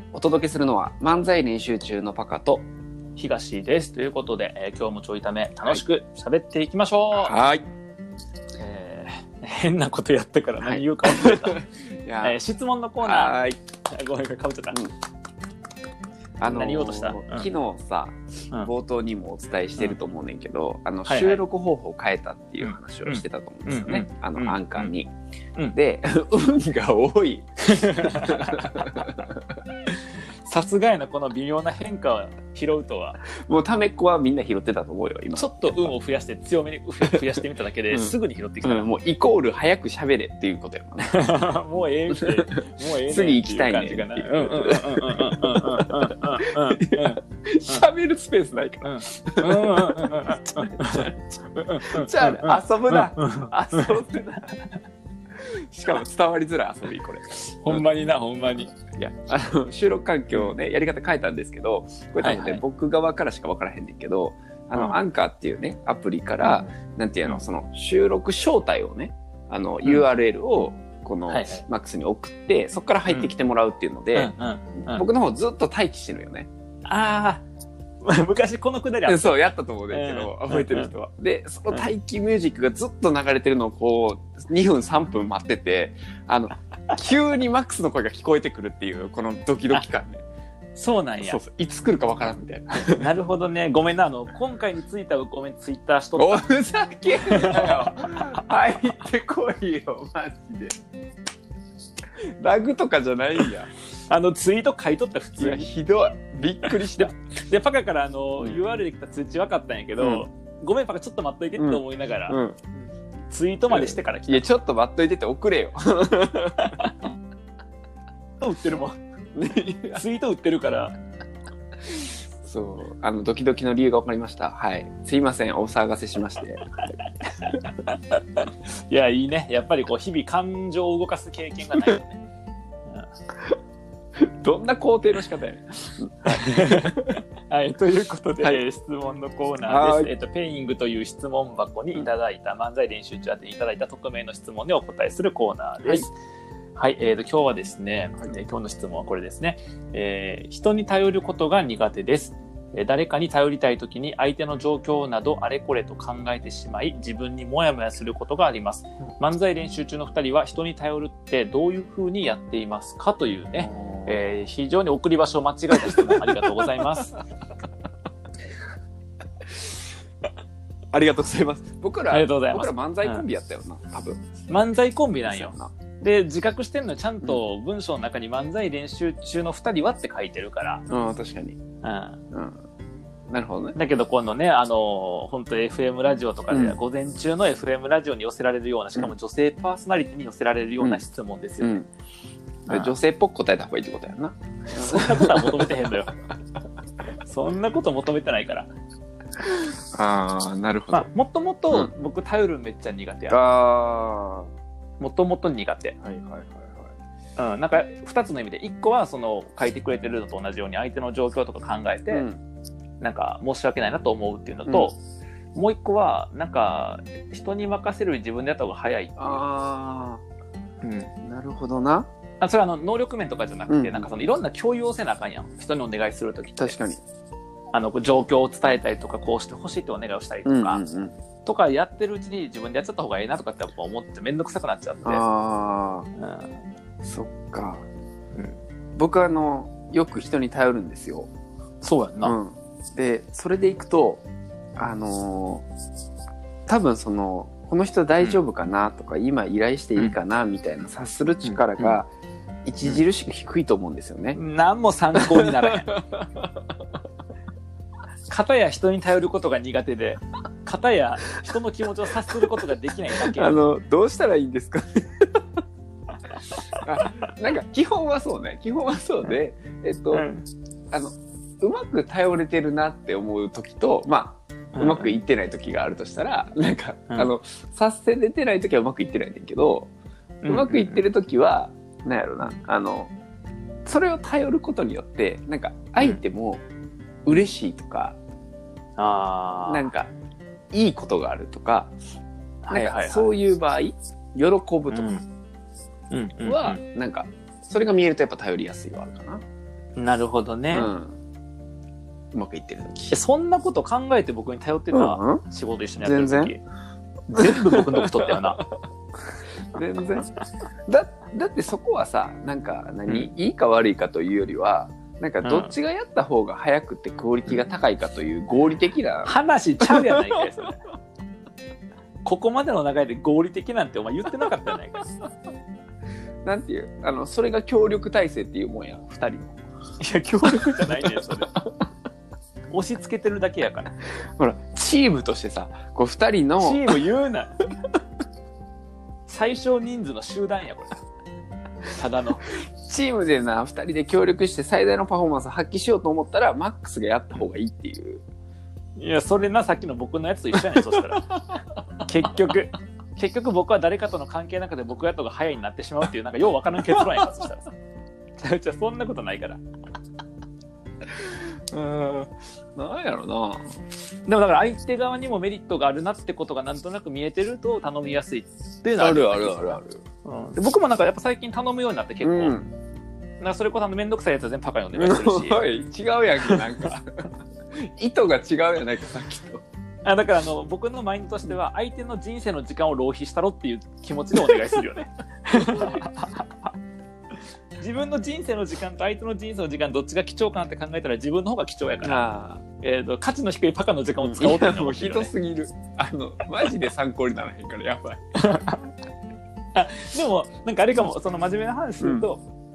お届けするのは漫才練習中のパカと。東です。ということで、えー今日もちょいため楽しく喋っていきましょう。はい。えー変なことやったからはい何言うか忘れた。いえやーー質問のコーナー。はーい。ごめん、かぶっちゃった。あのー何言おうとしたうん昨日さ、うん冒頭にもお伝えしてると思うねんけど、あのはいはい収録方法を変えたっていう話をしてたと思うんですよね、あうんのアンカーに。うんで 「運が多いさすがやな、この微妙な変化を拾うとは。」もうためっこはみんな拾ってたと思うよ今ちょっと運を増やして、強めに増やしてみただけで、うんすぐに拾ってきうん、もうイコール早く喋れっていうことやもんねた。もうええって、もうええねんってう感じかな。次行きたいねうんんうんうんうんうんうんうんうんうんうんうん。喋るスペースないからじじゃあ遊ぶなな。遊んで なしかも伝わりづらい遊びこれほんまにな、ほんまに。いやあの収録環境をねやり方変えたんですけどこれ多分ね、はいはい僕側からしか分からへんねんけどあの、うんアンカーっていうねアプリから、なんていうの、うんその収録招待をねあの、ん URL をこの、はいはいマックスに送ってそこから入ってきてもらうっていうのうんうで、んうん僕の方ずっと待機してるよね、ああ、 昔このくだりあった。 そうやったと思うねんだけど、うん覚えてる人は、でその待機ミュージックがずっと流れてるのをこう2分3分待ってて あの急にマックスの声が聞こえてくるっていうこのドキドキ感ねそうなんやそう。そういつ来るかわからんみたいななるほどね。ごめんな、あの、今回についてはごめん、ツイッターしとっ おふざけんなよ入ってこいよマジでラグとかじゃないんやた。あの、ツイート書いとった、普い通やに。ひどいびっくり したで、パカからあの、うん URL で来た通知分かったんやけうど、ごめん、パカちょっと待っといてって思いながら、んツイートまでしてからい来やちょっと待っといてて遅れよ た。売ってるもん。ツイート売ってるから、そうあのドキドキの理由が分かりましたはいすいませんお騒がせしましていや、いいね。やっぱりこう、日々感情を動かす経験がないよね。どんな工程の仕方やねん はい、ということで、はいえー質問のコーナーはです。えっ、と、ペイングという質問箱にいただいた、漫才練習中宛てにいただいた匿名の質問にお答えするコーナーです。はい、えー、と、今日はですね、はいえー今日の質問はこれですね。えー人に頼ることが苦手です。えー誰かに頼りたいときに相手の状況などあれこれと考えてしまい自分にもやもやすることがあります漫才練習中の2人は人に頼るってどういうふうにやっていますかというね、えー非常に送り場所を間違えた質問ありがとうございます ありがとうございます僕らありがとうございます僕ら漫才コンビやったよな多分漫才コンビなんよそうやで自覚してんのちゃんと文章の中に漫才練習中の2人はって書いてるかなうん確かにら、うんなるほどねうん、だけど今度ねあの本当 FM ラジオとかでうん午前中の FM ラジオに寄せられるようなしかも女性パーソナリティに寄せられるよううなん質問ですうよ、んうん女性っぽく答えた方がいいってことやなそんなことは求めてへんのよ そんなこと求めてないから、ああなるほまあ、もともと僕頼るめっちゃ苦手やあもともと苦手、あはいはいはいはいうん、なんか2つの意味で1個はその書いてくれてるのと同じように相手の状況とか考えて、うんなんか申し訳ないなと思うっていうのと、もう一個はなんか人に任せるより自分でやった方が早いっていうあ、あうんあなるほどなあそれはあの能力面とかじゃなくて、うんなんかそのいろんな共有をせなあかんやん人にお願いする時って確かにあのこう状況を伝えたりとかこうしてほしいってお願いをしたりとか、うん、とかやってるうちに自分でやっちゃった方がええなとかってやっぱ思って面倒くさくなっちゃって、あうんあそっか、う僕はあのよく人に頼るんですよ、そうやんな、うん、でそれでいくとあのー多分そのこの人大丈夫かなとか、今依頼していいかなみたいな察する力が著しく低いと思うんですよね、何も参考にならへん。片や人に頼ることが苦手で、片や人の気持ちを察することができないだけ。あのどうしたらいいんですかあなんか基本はそうね基本はそうで、えっと、うんあのうまく頼れてるなって思う時と、まあ、うまくいってない時があるとしたら、なんか、うんあの察せれてない時はうまくいってないんだけど、うまくいって。る時はなんやろなあのそれを頼ることによってなんか相手も嬉しいとか、ああ。なんかいいことがあるとか,、はいはいなんはい。かそういう場合喜ぶとかうんうんうんうんは、なんかそれが見えるとやっぱ頼りやすいはあるかな、なるほどね、うん、うまくいってる時えそんなこと考えて僕に頼ってた、うん仕事一緒にやってる全時全部僕のことったよな全然だだってそこはさなんか何、いいか悪いかというよりはなんかどっちがやった方が早くてクオリティが高いかという合理的な、話ちゃうやないかいそれここまでの流れで合理的なんてお前言ってなかったやないかいなんていうあのそれが協力体制っていうもんや2人のいや協力じゃないねそれ押し付けてるだけやからチほらチームとしてさこう2人のーム言うな最小人数の集団やこれただのチームでな2人で協力して最大のパフォーマンスを発揮しようと思ったらマックスがやった方がいいっていういやそれなさっきの僕のやつと一緒やねんそしたら結局結局僕は誰かとの関係の中で僕やった方が早いになってしまうっていうなんかようわからん結論やんそしたらさちゃうちゃうそんなことないからうんなんやろなでもだから相手側にもメリットがあるなってことがなんとなく見えてると頼みやすいっていうのはあるうんで僕もなんかやっぱ最近頼むようになって結構、うなんんかそれこそあの面倒くさいやつは全部パカにお願いしてるし おい違うやんけなんか 意図が違うやないかさっきとあだからあの僕のマインドとしては相手の人生の時間を浪費したろっていう気持ちでお願いするよね自分の人生の時間と相手の人生の時間どっちが貴重かなって考えたら自分の方が貴重やから、あえー、と価値の低いパカの時間を使おうっいていやうのもはうひどすぎるあのマジで参考にならへんからやばいでもなんかあれかもその真面目な話すると、